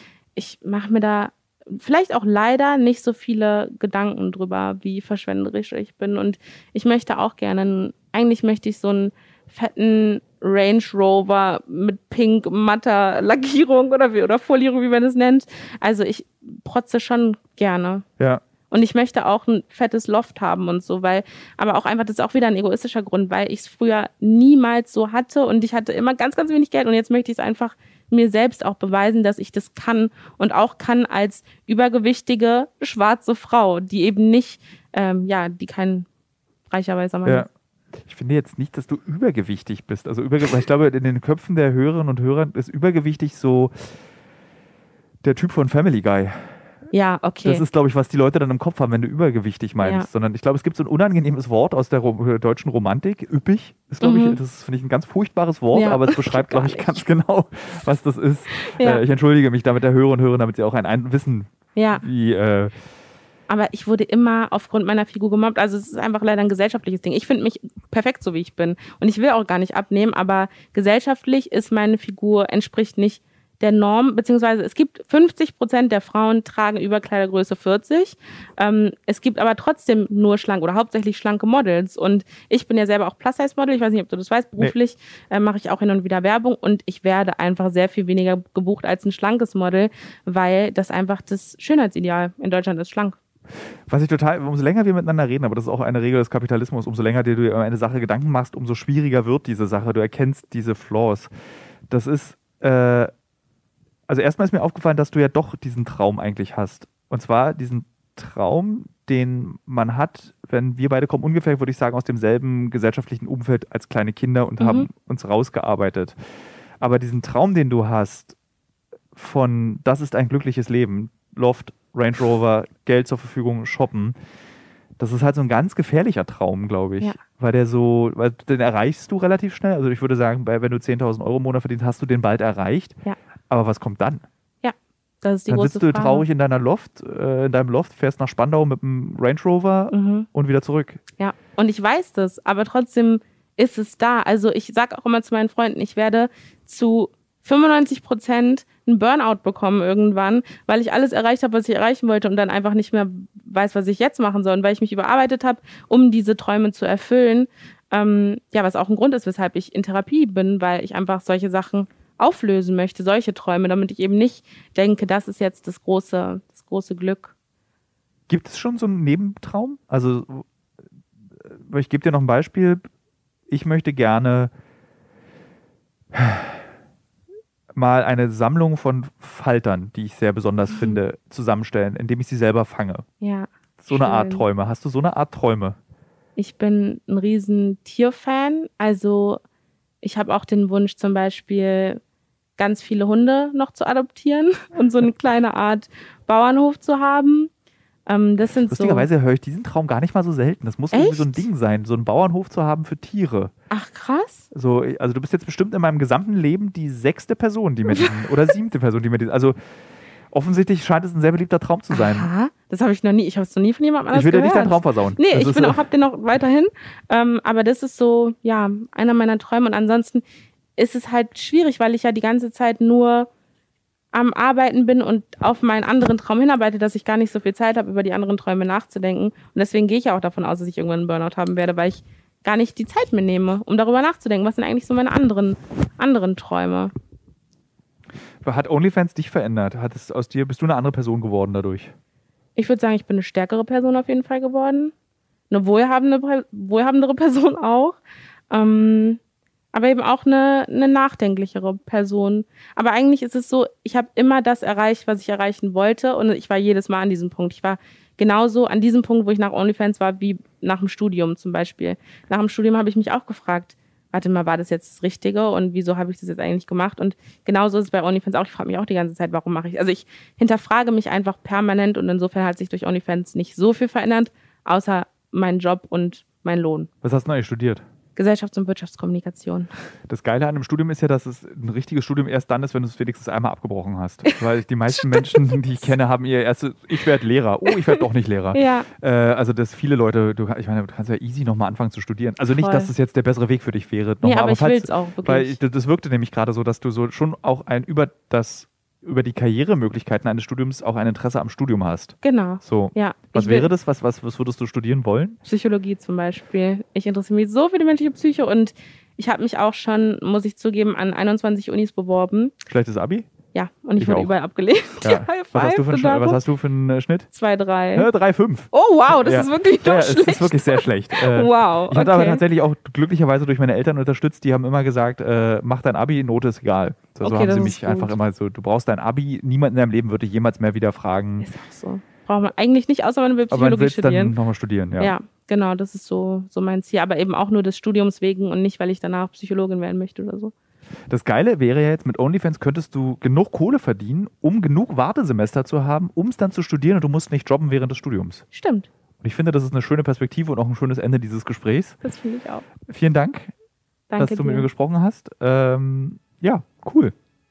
ich mache mir da vielleicht auch leider nicht so viele Gedanken drüber, wie verschwenderisch ich bin und ich möchte auch gerne, eigentlich möchte ich so einen fetten Range Rover mit pink matter Lackierung oder wie oder Folierung, wie man es nennt. Also ich protze schon gerne. Ja. Und ich möchte auch ein fettes Loft haben und so, weil, aber auch einfach, das ist auch wieder ein egoistischer Grund, weil ich es früher niemals so hatte und ich hatte immer ganz, ganz wenig Geld und jetzt möchte ich es einfach mir selbst auch beweisen, dass ich das kann und auch kann als übergewichtige schwarze Frau, die eben nicht, ähm, ja, die kein reicher weißer Mann Ja. ist. Ich finde jetzt nicht, dass du übergewichtig bist. Also überge ich glaube, in den Köpfen der Hörerinnen und Hörer ist übergewichtig so der Typ von Family Guy. Ja, okay. Das ist, glaube ich, was die Leute dann im Kopf haben, wenn du übergewichtig meinst. Ja. Sondern ich glaube, es gibt so ein unangenehmes Wort aus der Ro äh, deutschen Romantik. Üppig ist, glaube Mhm. ich, das finde ich ein ganz furchtbares Wort, Ja. aber es beschreibt, glaube ich, ganz genau, was das ist. Ja. Äh, ich entschuldige mich damit der Hörer und Hörer, damit sie auch ein, ein wissen, ja. wie. Äh, aber ich wurde immer aufgrund meiner Figur gemobbt. Also es ist einfach leider ein gesellschaftliches Ding. Ich finde mich perfekt so, wie ich bin. Und ich will auch gar nicht abnehmen, aber gesellschaftlich ist meine Figur, entspricht nicht der Norm, beziehungsweise es gibt 50 Prozent der Frauen tragen Überkleidergröße 40. Ähm, es gibt aber trotzdem nur schlank oder hauptsächlich schlanke Models. Und ich bin ja selber auch Plus-Size-Model. Ich weiß nicht, ob du das weißt. Beruflich äh, mache ich auch hin und wieder Werbung und ich werde einfach sehr viel weniger gebucht als ein schlankes Model, weil das einfach das Schönheitsideal in Deutschland ist, schlank. Was ich total, umso länger wir miteinander reden, aber das ist auch eine Regel des Kapitalismus, umso länger dir du über eine Sache Gedanken machst, umso schwieriger wird diese Sache. Du erkennst diese Flaws. Das ist, äh, also erstmal ist mir aufgefallen, dass du ja doch diesen Traum eigentlich hast. Und zwar diesen Traum, den man hat, wenn wir beide kommen, ungefähr, würde ich sagen, aus demselben gesellschaftlichen Umfeld als kleine Kinder und Mhm. haben uns rausgearbeitet. Aber diesen Traum, den du hast, von das ist ein glückliches Leben, Loft, Range Rover, Geld zur Verfügung, shoppen, das ist halt so ein ganz gefährlicher Traum, glaube ich. Ja. Weil der so, weil den erreichst du relativ schnell. Also ich würde sagen, wenn du 10.000 Euro im Monat verdienst, hast du den bald erreicht. Ja. Aber was kommt dann? Das ist die dann große sitzt du Frage. traurig in deiner Loft, äh, in deinem Loft, fährst nach Spandau mit dem Range Rover Mhm. und wieder zurück. Ja, und ich weiß das, aber trotzdem ist es da. Also ich sage auch immer zu meinen Freunden, ich werde zu 95 Prozent einen Burnout bekommen irgendwann, weil ich alles erreicht habe, was ich erreichen wollte und dann einfach nicht mehr weiß, was ich jetzt machen soll und weil ich mich überarbeitet habe, um diese Träume zu erfüllen. Ähm, ja, was auch ein Grund ist, weshalb ich in Therapie bin, weil ich einfach solche Sachen auflösen möchte, solche Träume, damit ich eben nicht denke, das ist jetzt das große, das große Glück. Gibt es schon so einen Nebentraum? Also, äh, ich gebe dir noch ein Beispiel. Ich möchte gerne mal eine Sammlung von Faltern, die ich sehr besonders finde, zusammenstellen, indem ich sie selber fange. Ja. So eine Art Schön. Träume. Hast du so eine Art Träume? Ich bin ein riesen Tierfan. Also ich habe auch den Wunsch zum Beispiel ganz viele Hunde noch zu adoptieren und so eine kleine Art Bauernhof zu haben. Ähm, das sind so. Lustigerweise höre ich diesen Traum gar nicht mal so selten. Das muss irgendwie so ein Echt? Ding sein, so einen Bauernhof zu haben für Tiere. Ach krass. So, also du bist jetzt bestimmt in meinem gesamten Leben die sechste Person, die mir diesen, oder siebte Person, die mir diesen, also offensichtlich scheint es ein sehr beliebter Traum zu sein. Aha. Das habe ich noch nie, ich habe es noch nie von jemandem anders Ich will dir nicht deinen Traum versauen. Nee, Das ich bin auch, hab den noch weiterhin. Ähm, aber das ist so, ja, einer meiner Träume. Und ansonsten ist es halt schwierig, weil ich ja die ganze Zeit nur am Arbeiten bin und auf meinen anderen Traum hinarbeite, dass ich gar nicht so viel Zeit habe, über die anderen Träume nachzudenken. Und deswegen gehe ich ja auch davon aus, dass ich irgendwann einen Burnout haben werde, weil ich gar nicht die Zeit mir nehme, um darüber nachzudenken. Was sind eigentlich so meine anderen, anderen Träume? Hat OnlyFans dich verändert? Hat es aus dir, bist du eine andere Person geworden dadurch? Ich würde sagen, ich bin eine stärkere Person auf jeden Fall geworden. Eine wohlhabende, wohlhabendere Person auch. Ähm, aber eben auch eine, eine nachdenklichere Person. Aber eigentlich ist es so, ich habe immer das erreicht, was ich erreichen wollte. Und ich war jedes Mal an diesem Punkt. Ich war genauso an diesem Punkt, wo ich nach OnlyFans war, wie nach dem Studium zum Beispiel. Nach dem Studium habe ich mich auch gefragt, warte mal, war das jetzt das Richtige und wieso habe ich das jetzt eigentlich gemacht? Und genauso ist es bei OnlyFans auch. Ich frage mich auch die ganze Zeit, warum mache ich Also ich hinterfrage mich einfach permanent und insofern hat sich durch OnlyFans nicht so viel verändert, außer mein Job und mein Lohn. Was hast du eigentlich studiert? Gesellschafts- und Wirtschaftskommunikation. Das Geile an einem Studium ist ja, dass es ein richtiges Studium erst dann ist, wenn du es wenigstens einmal abgebrochen hast. Weil die meisten Menschen, die ich kenne, haben ihr erstes, ich werde Lehrer. Oh, ich werde doch nicht Lehrer. Ja, Äh, also, dass viele Leute, du, ich meine, du kannst ja easy nochmal anfangen zu studieren. Also nicht, Voll. dass das jetzt der bessere Weg für dich wäre. Nochmal, nee, aber ich falls- will es auch Weil wirklich. ich, das- das wirkte nämlich gerade so, dass du so schon auch ein über das über die Karrieremöglichkeiten eines Studiums auch ein Interesse am Studium hast. genau. So. Ja. Was wäre das? Was, was, was würdest du studieren wollen? Psychologie zum Beispiel. Ich interessiere mich so für die menschliche Psyche und ich habe mich auch schon, muss ich zugeben, an 21 Unis beworben. Schlechtes Abi? Ja, und ich, Ich wurde auch. überall abgelehnt. Ja. Was hast, du für einen, was hast du für einen äh, Schnitt? Zwei, drei. Ja, 3,5. Oh, wow, das Ja. ist wirklich Ja, schlecht. ist wirklich sehr schlecht. Äh, wow, Ich hatte aber okay. tatsächlich auch glücklicherweise durch meine Eltern unterstützt, die haben immer gesagt, äh, mach dein Abi, Note ist egal. So, Okay, haben das sie mich einfach immer so, du brauchst dein Abi, niemand in deinem Leben würde dich jemals mehr wieder fragen, Ist auch so. Braucht man eigentlich nicht, außer man will aber man Psychologie willst dann studieren. nochmal studieren. Ja. Ja. genau, das ist so, so mein Ziel. Aber eben auch nur des Studiums wegen und nicht, weil ich danach Psychologin werden möchte oder so. Das Geile wäre ja jetzt, mit OnlyFans könntest du genug Kohle verdienen, um genug Wartesemester zu haben, um es dann zu studieren und du musst nicht jobben während des Studiums. Stimmt, Und ich finde, das ist eine schöne Perspektive und auch ein schönes Ende dieses Gesprächs. das finde ich auch. Vielen Dank, Danke dass du dir. mit mir gesprochen hast. Ähm, ja, cool.